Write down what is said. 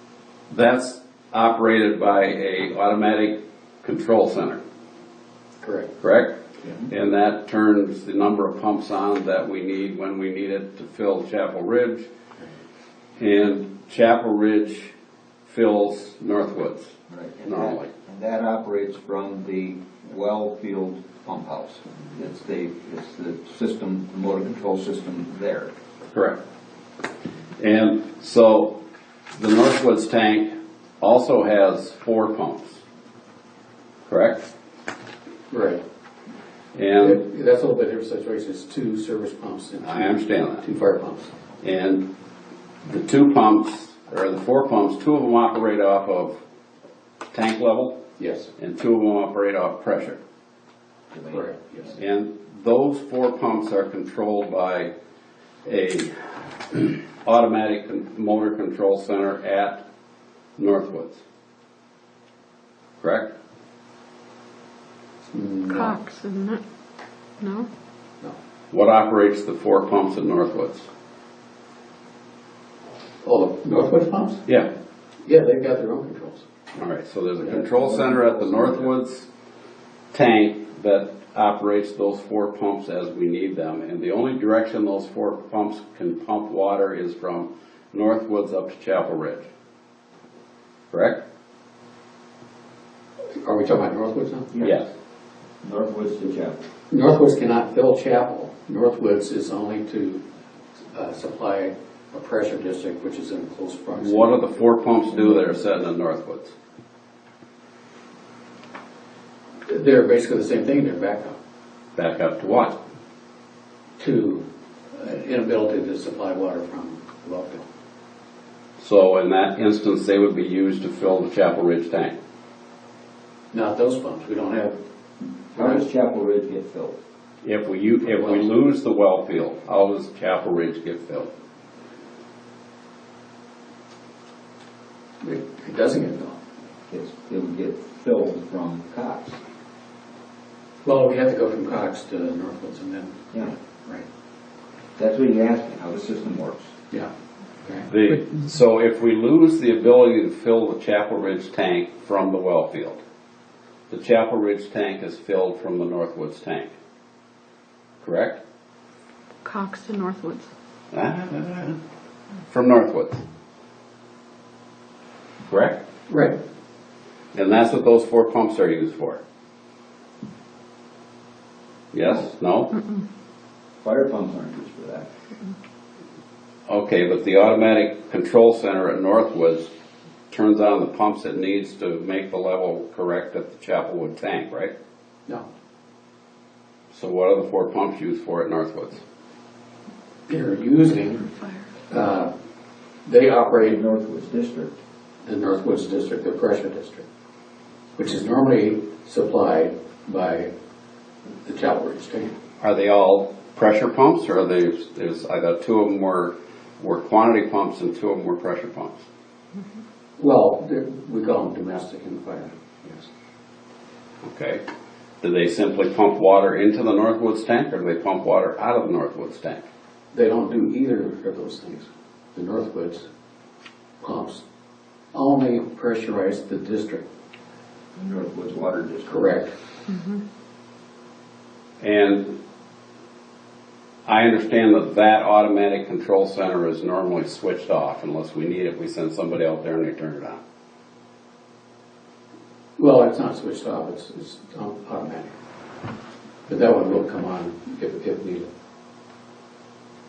That's operated by a automatic control center, Correct. correct? And that turns the number of pumps on that we need when we need it to fill Chapel Ridge. And Chapel Ridge fills Northwoods Right. normally. And that operates from the well field pump house. It's the, it's the system, the motor control system there. Correct. And so the Northwoods tank also has four pumps, correct? Right. And That- That's a little bit different situation, it's two service pumps and I two, understand that. two fire pumps. And the two pumps, or the four pumps, two of them operate off of tank level Yes. and two of them operate off pressure. Correct, yes. And those four pumps are controlled by a automatic con- motor control center at Northwoods. Correct? Cox, isn't it? No? No. What operates the four pumps at Northwoods? Oh, the Northwoods pumps? Yeah, Yeah, they've got their own controls. all right, so there's a control center at the Northwoods tank that operates those four pumps as we need them. And the only direction those four pumps can pump water is from Northwoods up to Chapel Ridge. Correct? Are we talking about Northwoods now? Yes. Northwoods to Chapel. Northwoods cannot fill Chapel. Northwoods is only to uh, supply a pressure district, which is in close proximity. What do the four pumps do that are set in Northwoods? They're basically the same thing, they're backup Back up to what? to uh, inability to supply water from the well field. So in that instance, they would be used to fill the Chapel Ridge tank. Not those pumps, we don't have, How does Chapel Ridge get filled? If we, u- if we lose the well field, how does Chapel Ridge get filled? it it doesn't get filled. It's, it would get filled from Cox. Well, we have to go from Cox to Northwoods and then, Yeah. right, That's what you asked me, how the system works. yeah. Okay. The, so if we lose the ability to fill the Chapel Ridge tank from the well field, the Chapel Ridge tank is filled from the Northwoods tank. Correct? Cox to Northwoods. From Northwoods. Correct? Right, And that's what those four pumps are used for. Yes, no? Fire pumps aren't used for that. Okay, but the automatic control center at Northwoods turns on the pumps it needs to make the level correct at the Chapelwood tank, right? no, So what are the four pumps used for at Northwoods? they're using, uh, they The operate Northwoods District. the Northwoods District, the pressure district, which is normally supplied by the Chapel Ridge tank. Are they all pressure pumps or are they, there's, I thought two of them were, were quantity pumps and two of them were pressure pumps? Well, they're- we call them domestic and fire, yes. Okay. Do they simply pump water into the Northwoods tank or do they pump water out of the Northwoods tank? They don't do either of those things. The Northwoods pumps only pressurize the district. the Northwoods Water District. And I understand that that automatic control center is normally switched off unless we need it, we send somebody out there and they turn it on. Well, it's not switched off, it's, it's automatic. But that one will come on if, if needed.